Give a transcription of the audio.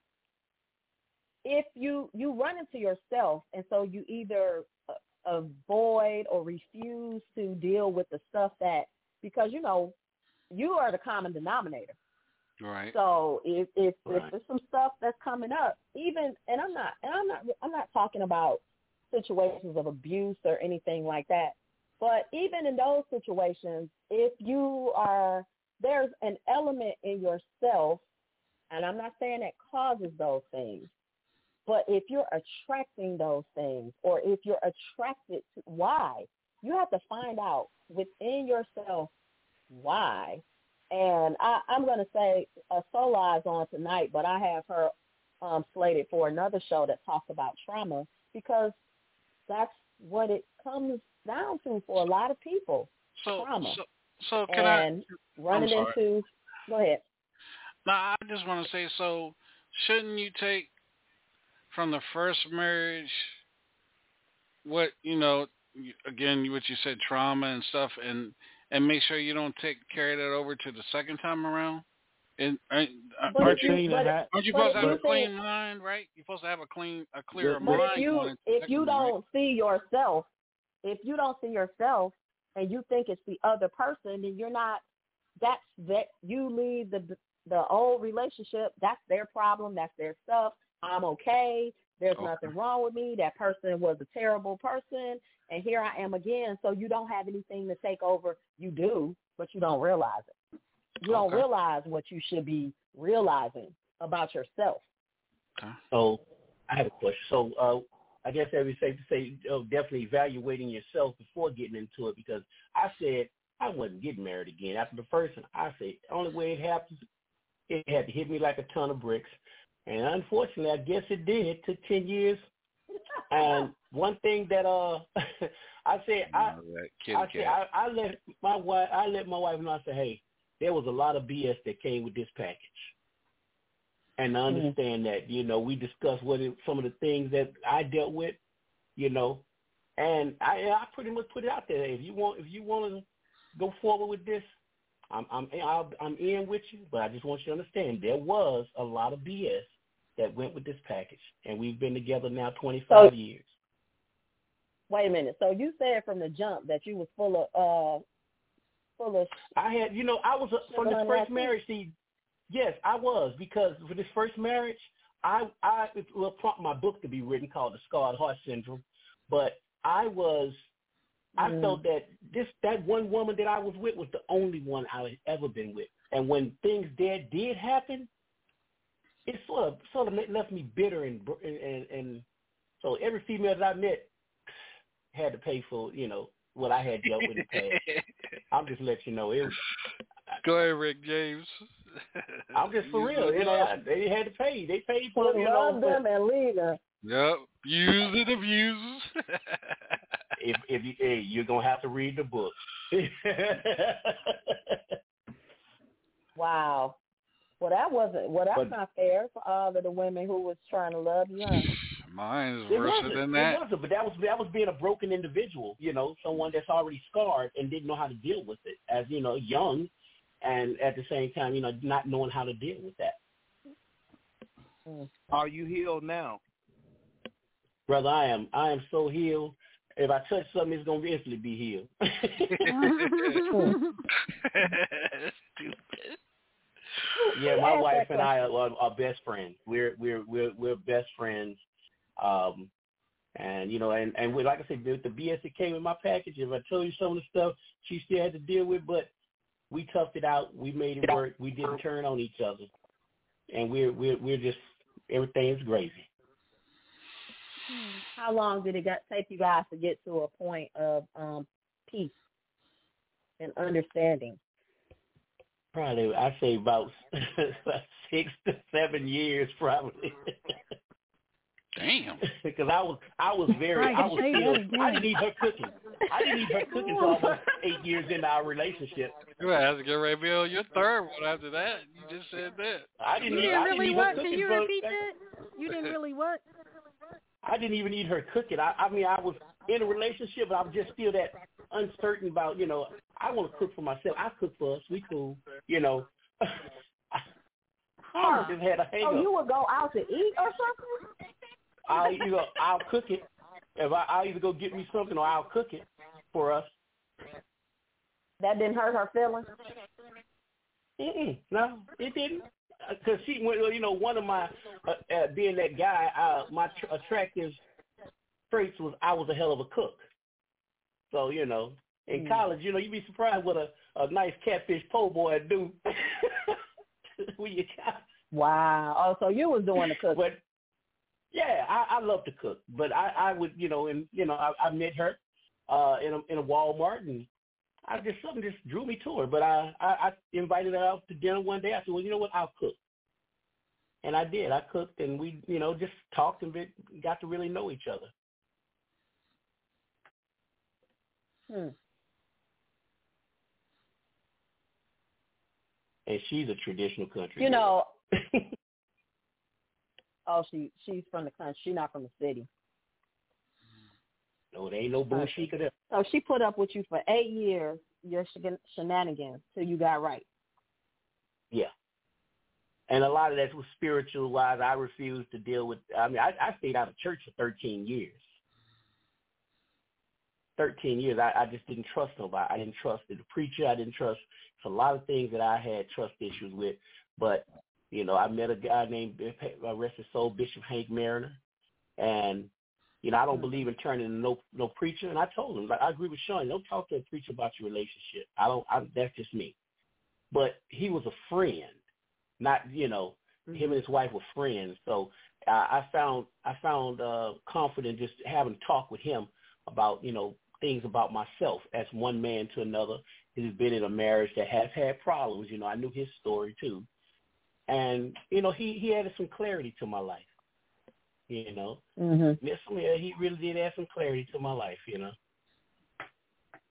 if you you run into yourself, and so you either uh, avoid or refuse to deal with the stuff that because you know you are the common denominator. Right. So if if, Right. if there's some stuff that's coming up, even and I'm not and I'm not I'm not talking about situations of abuse or anything like that. But even in those situations, if you are there's an element in yourself, and I'm not saying that causes those things, but if you're attracting those things or if you're attracted to why, you have to find out within yourself why. And I, I'm going to say uh, Sola is on tonight, but I have her um, slated for another show that talks about trauma because that's what it comes down to for a lot of people. So, trauma. so, so can I? and running I'm sorry. into, go ahead. No, I just want to say, so shouldn't you take from the first marriage what you know? Again, what you said, trauma and stuff, and and make sure you don't take carry that over to the second time around. And uh, aren't, aren't you you, but, ha- aren't you supposed to have a clean think- mind, right? You're supposed to have a clean, a clear But But mind. if you going into the if you second one, right? don't see yourself, if you don't see yourself, and you think it's the other person, then you're not. That's that you leave the the old relationship. That's their problem. That's their stuff. I'm okay. There's Okay. nothing wrong with me. That person was a terrible person, and here I am again. So you don't have anything to take over. You do, but you don't realize it. You don't realize what you should be realizing about yourself. So I have a question. So uh, I guess that would be safe to say uh, definitely evaluating yourself before getting into it because I said I wasn't getting married again. After the first one, I said the only way it happens, it had to hit me like a ton of bricks. And unfortunately, I guess it did. It took 10 years. And one thing that uh, I said, I, You know, that kitty I said. I, I let my wife, I let my wife know. I said, hey, there was a lot of BS that came with this package, and I Mm. understand that. You know, we discussed what it, some of the things that I dealt with. You know, and I, I pretty much put it out there. If you want, if you want to go forward with this, I'm, I'm, I'll, I'm in with you. But I just want you to understand there was a lot of BS that went with this package, and we've been together now 25 So- years. Wait a minute. So you said from the jump that you was full of uh full of I had, you know, I was a, from this first marriage. See, yes, I was because for this first marriage, I, I it will prompt my book to be written called The Scarred Heart Syndrome. But I was, I Mm. felt that this that one woman that I was with was the only one I had ever been with. And when things did did happen, it sort of sort of left me bitter and and and, and so every female that I met had to pay for you know what I had dealt with in the past. I'm just letting you know it. Was, Go ahead, Rick James. I'm just for real. You know. I, they had to pay. They paid for to it. You know, love them but and leave them. Yep. Use it, abuse. if if you, hey, you're gonna have to read the book. Wow. Well, that wasn't. Well, that's But- not fair for all of the women who was trying to love you. Huh? Mine is it worse wasn't. than It wasn't. But that was that was being a broken individual. You know, someone that's already scarred and didn't know how to deal with it. As you know, young, and at the same time, you know, not knowing how to deal with that. Mm. Are you healed now? Brother, I am I am so healed. If I touch something, it's gonna instantly be healed. Stupid. Yeah, my wife and I are, are, best friends. We're we're we're we're best friends. Um, and you know, and and we, like I said, the, the BS that came in my package. If I told you some of the stuff she still had to deal with, but we toughed it out. We made it work. We didn't turn on each other, and we're we're we're just everything's gravy. How long did it got, take you guys to get to a point of um peace and understanding? Probably I say about six to seven years, probably. Damn. because I was I was very Right, I was still. I didn't need her cooking. I didn't need her cooking for almost eight years into our relationship. You have to get ready to be on your third one after that. You just said that. I didn't need didn't I didn't really need her what? cooking Can you repeat that? You didn't really what? I didn't even need her cooking. I, I mean I was in a relationship but I was just still that uncertain about, you know, I want to cook for myself. I cook for us, we cool. You know. I just had a hang Oh, you would go out to eat or something? I'll you either I'll cook it. If I I'll either go get me something or I'll cook it for us. That didn't hurt her feelings. Mm-mm, no, it didn't. Because she, went, you know, one of my uh, uh, being that guy, uh, my tr- attractive traits was I was a hell of a cook. So you know, in Mm. college, you know, you'd be surprised what a, a nice catfish po' boy do. when you Wow. Oh, so you was doing the cooking. but yeah, I, I love to cook, but I, I would, you know, and you know, I, I met her uh in a in a Walmart, and I just something just drew me to her. But I, I I invited her out to dinner one day. I said, well, you know what, I'll cook, and I did. I cooked, and we, you know, just talked and bit, got to really know each other. Hmm. And she's a traditional country. You know, oh, she she's from the country. She's not from the city. No, there ain't no bullshit there. So she put up with you for eight years, your shen- shenanigans, till you got right. Yeah. And a lot of that was spiritual wise. I refused to deal with. I mean, I, I stayed out of church for 13 years. 13 years. I, I just didn't trust nobody. I didn't trust the preacher. I didn't trust. It's a lot of things that I had trust issues with. But you know, I met a guy named uh, rest his soul, Bishop Hank Mariner, and you know, I don't believe in turning to no no preacher. And I told him, like, I agree with Sean. Don't talk to a preacher about your relationship. I don't. I, that's just me. But he was a friend, not you know, him and his wife were friends. So I, I found I found uh, confident just having talk with him about you know things about myself as one man to another. He's been in a marriage that has had problems. You know, I knew his story too, and you know he he added some clarity to my life. You know, Mm-hmm. yes, yeah, he really did add some clarity to my life. You know.